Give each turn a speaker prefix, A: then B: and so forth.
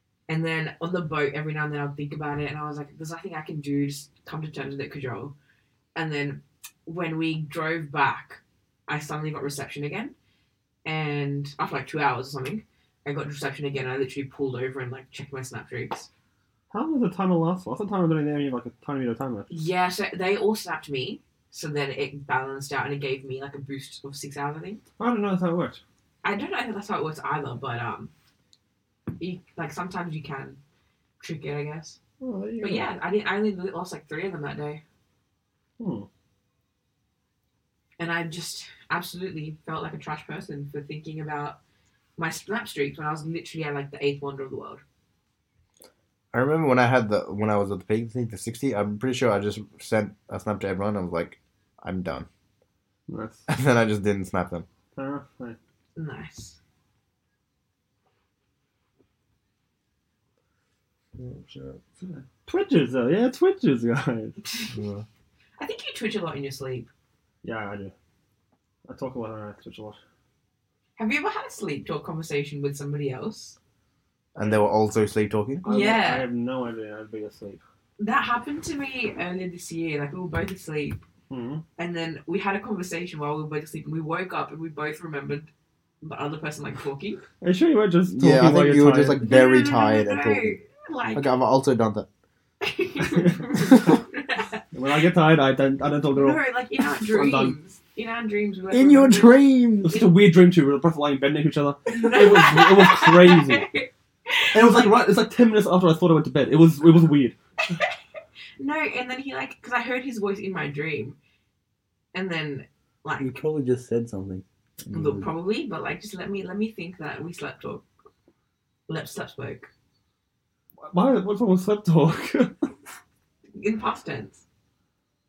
A: And then on the boat, every now and then I'd think about it, and I was like, "There's nothing I can do. Just come to terms with it, cajole." And then when we drove back, I suddenly got reception again, and after like two hours or something, I got reception again. I literally pulled over and like checked my snap streaks.
B: How long does the timer last for? I thought timer was only there when you have like a tiny bit of time left.
A: Yeah, so they all snapped me, so then it balanced out and it gave me like a boost of six hours, I think.
B: I don't know how it works.
A: I don't know if that's how it works either, but um, you, like sometimes you can trick it, I guess.
B: Oh, there you
A: But
B: go.
A: yeah, I didn't. I only lost like three of them that day,
B: Hmm.
A: and I just absolutely felt like a trash person for thinking about my snap streaks when I was literally at like the eighth wonder of the world.
C: I remember when I had the when I was at the peak, I think the sixty. I'm pretty sure I just sent a snap to everyone. I was like, I'm done,
B: That's
C: and then I just didn't snap them.
B: fair enough. mate.
A: Nice.
D: Oh,
B: Twitches though, yeah, twitches, guys.
C: Yeah.
A: I think you twitch a lot in your sleep.
B: Yeah, I do. I talk a lot and I twitch a lot.
A: Have you ever had a sleep talk conversation with somebody else?
C: And they were also sleep talking.
B: I-
A: Yeah.
B: I have no idea. I'd be asleep.
A: That happened to me earlier this year. Like we were both asleep,
B: Hmm.
A: and then we had a conversation while we were both asleep, and we woke up and we both remembered the other person like talking.
B: Are you sure you weren't just talking
C: yeah, I
B: while
C: think
B: you're
C: you were
B: tired?
C: just like
A: No, no,
C: very
A: no, no,
C: tired
A: no,
C: and
A: no.
C: talking.
A: Like,
C: Okay, I've also done that.
B: When I get tired, I don't, I don't talk at all.
A: no, like in our
B: I'm done.
A: dreams. In our dreams. we were-
C: In your
B: It was
C: dreams,
B: just a weird dream too. We were both lying bed next to each other.
A: No.
B: It was it was crazy. And it was like right, it's like ten minutes after I thought I went to bed. It was it was weird.
A: No, and then he like because I heard his voice in my dream, and then like
D: Mm.
C: probably just said something.
A: look probably, but like just let me let me think that we slept talk. Lep slept spoke
B: Why? What's wrong with sleep talk? all
A: in past tense.